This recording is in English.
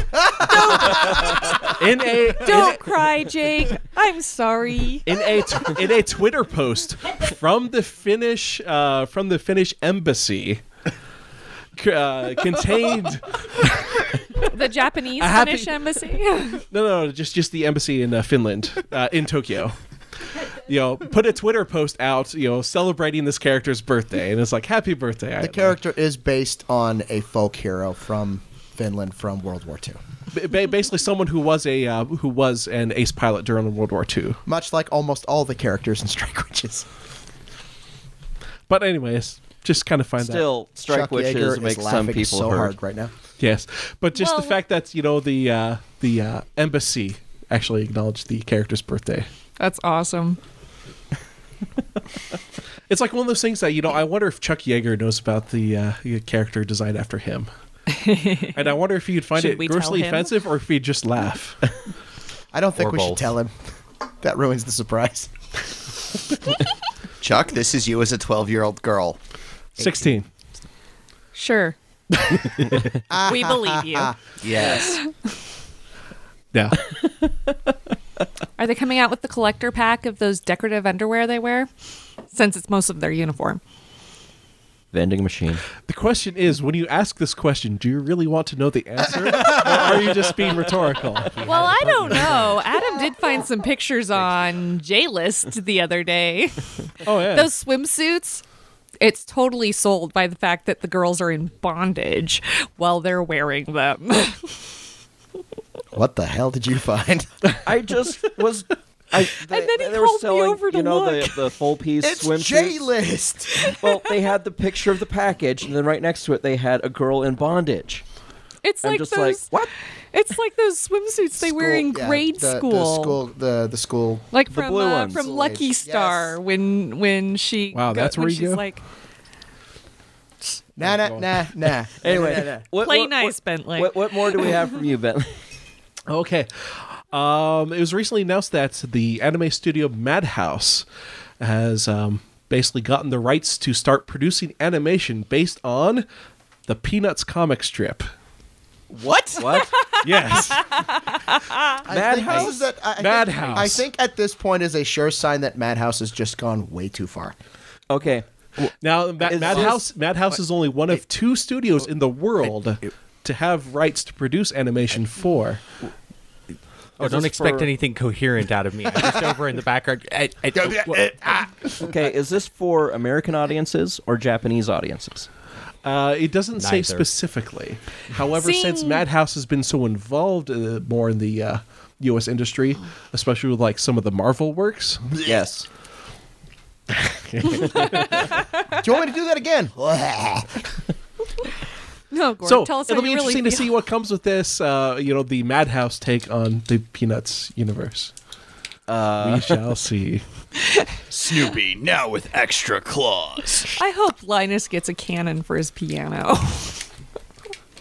in a Don't cry, Jake. I'm sorry. in a t- in a Twitter post from the Finnish uh, from the Finnish embassy. c- uh, contained. The Japanese A happy- Finnish embassy. No, no, no, just just the embassy in uh, Finland, uh, in Tokyo. You know, put a Twitter post out, you know, celebrating this character's birthday, and it's like, "Happy birthday!" The Isla." character is based on a folk hero from Finland from World War II. Ba- ba- basically someone who was a uh, who was an ace pilot during World War II. Much like almost all the characters in Strike Witches. But anyways, just kind of find that- Still, strike Chuck Yeager witches is make some laughing people so hurt. hard right now. Yes, but just Well- the fact that you know the uh, the uh, embassy actually acknowledged the character's birthday. That's awesome. It's like one of those things that you know. I wonder if Chuck Yeager knows about the uh, the character designed after him, and I wonder if he'd find Should it we tell grossly him? offensive or if he'd just laugh. I don't think Or we should both. tell him. that ruins the surprise. Chuck, this is you as a 12 year old girl. Sixteen. Sure. we believe you. Yes. Yeah. Are they coming out with the collector pack of those decorative underwear they wear? Since it's most of their uniform. Vending machine. the question is, when you ask this question, do you really want to know the answer, or are you just being rhetorical? Well, I don't know. Adam did find some pictures on J List the other day. Oh yeah. Those swimsuits, it's totally sold by the fact that the girls are in bondage while they're wearing them. What the hell did you find? I just was. I, they, And then he they were called me selling, over to you know, look. the the full piece it's swimsuits. J List. Well, they had the picture of the package, and then right next to it, they had a girl in bondage. It's I'm like just those. like, what? It's like those swimsuits they wear in grade the, school. The school. The the school. Like The from blue uh, ones. from School Lucky age. Star Yes. when when she Wow, that's when where you she's go? like Nah, nah, nah, nah. Anyway, nah, nah, nah. what- play what- nice Bentley. What, what more do we have from you, Bentley? Okay. Um, it was recently announced that the anime studio Madhouse has um, basically gotten the rights to start producing animation based on the Peanuts comic strip. What? What? Yes. I think Madhouse? this is a- I- I think- Madhouse. I think at this point is a sure sign that Madhouse has just gone way too far. Okay. now, Ma- Is Madhouse Madhouse is only one of two studios in the world to have rights to produce animation for. Oh, Is don't this expect for- anything coherent out of me. I'm just over in the background. I, I, well, Ah. Ah, Okay. Is this for American audiences or Japanese audiences? Uh, it doesn't say Neither. specifically. However, since See- Madhouse has been so involved uh, more in the uh, U.S. industry, especially with like some of the Marvel works, Yes. Do you want me to do that again? No, Oh, Gordon, so tell us how it'll be you really interesting to feel. see what comes with this. Uh, you know, the Madhouse take on the Peanuts universe. we shall see. Snoopy, now with extra claws. I hope Linus gets a cannon for his piano.